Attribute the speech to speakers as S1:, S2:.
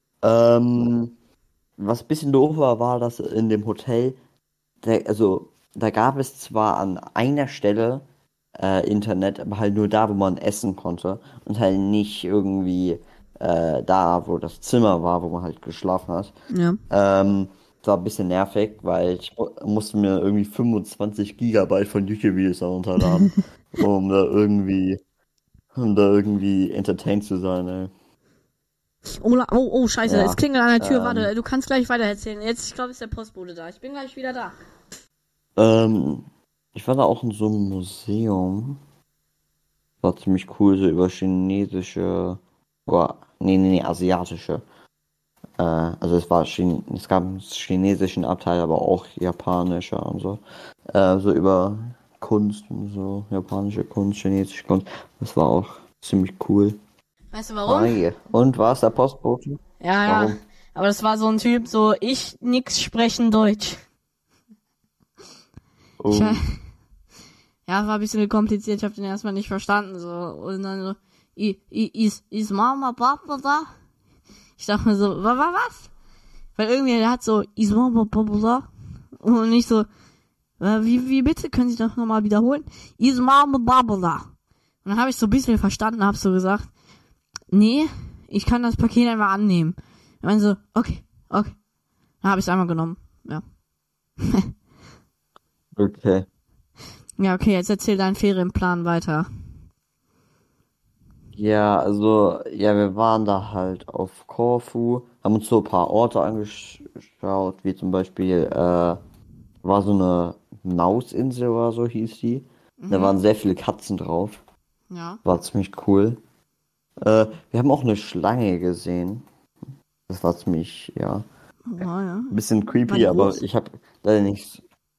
S1: Ähm, was ein bisschen doof war, war, dass in dem Hotel, der, also da gab es zwar an einer Stelle äh, Internet, aber halt nur da, wo man essen konnte und halt nicht irgendwie äh, da, wo das Zimmer war, wo man halt geschlafen hat.
S2: ja.
S1: Ähm, war ein bisschen nervig, weil ich mu musste mir irgendwie 25 Gigabyte von YouTube-Videos herunterladen, um da irgendwie, um da irgendwie entertained zu sein, ey.
S2: Oh, oh, oh, scheiße,
S1: Ja,
S2: es klingelt an der Tür.
S1: ähm.
S2: Warte, du kannst gleich weiter erzählen. Jetzt, ich glaube, ist der Postbote da. Ich bin gleich wieder da.
S1: Ähm, ich war da auch in so einem Museum. War ziemlich cool, so über chinesische, oder, nee, nee, nee, asiatische. Äh, also es war, Chin es gab einen chinesischen Abteil, aber auch japanischer und so. Äh, so über Kunst und so, japanische Kunst, chinesische Kunst. Das war auch ziemlich cool.
S2: Weißt du warum?
S1: Hi. Und war es der Postbote?
S2: Ja, ja.
S1: Warum?
S2: Aber das war so ein Typ, so ich nix sprechen Deutsch.
S1: Oh,
S2: Ich ja, war ein bisschen kompliziert. Ich habe den erstmal nicht verstanden so und dann so i, i, is is Mama Papa da? Ich dachte mir so, wa, wa, was? Weil irgendwie der hat so? Und nicht so wie wie bitte können Sie das nochmal wiederholen? Und dann habe ich so ein bisschen verstanden, habe so gesagt, nee, ich kann das Paket einfach annehmen. Ich meine so, okay, okay. Dann habe ich es einmal genommen. Ja.
S1: okay.
S2: Ja, okay, jetzt erzähl deinen Ferienplan weiter.
S1: Ja, also, ja, wir waren da halt auf Korfu, haben uns so ein paar Orte angeschaut, wie zum Beispiel, äh, war so eine Mausinsel oder so hieß die. Da waren sehr viele Katzen drauf.
S2: Ja.
S1: War ziemlich cool. Äh, wir haben auch eine Schlange gesehen. Das war ziemlich, ja,
S2: Oh, ja.
S1: ein bisschen creepy, aber ich habe leider nicht.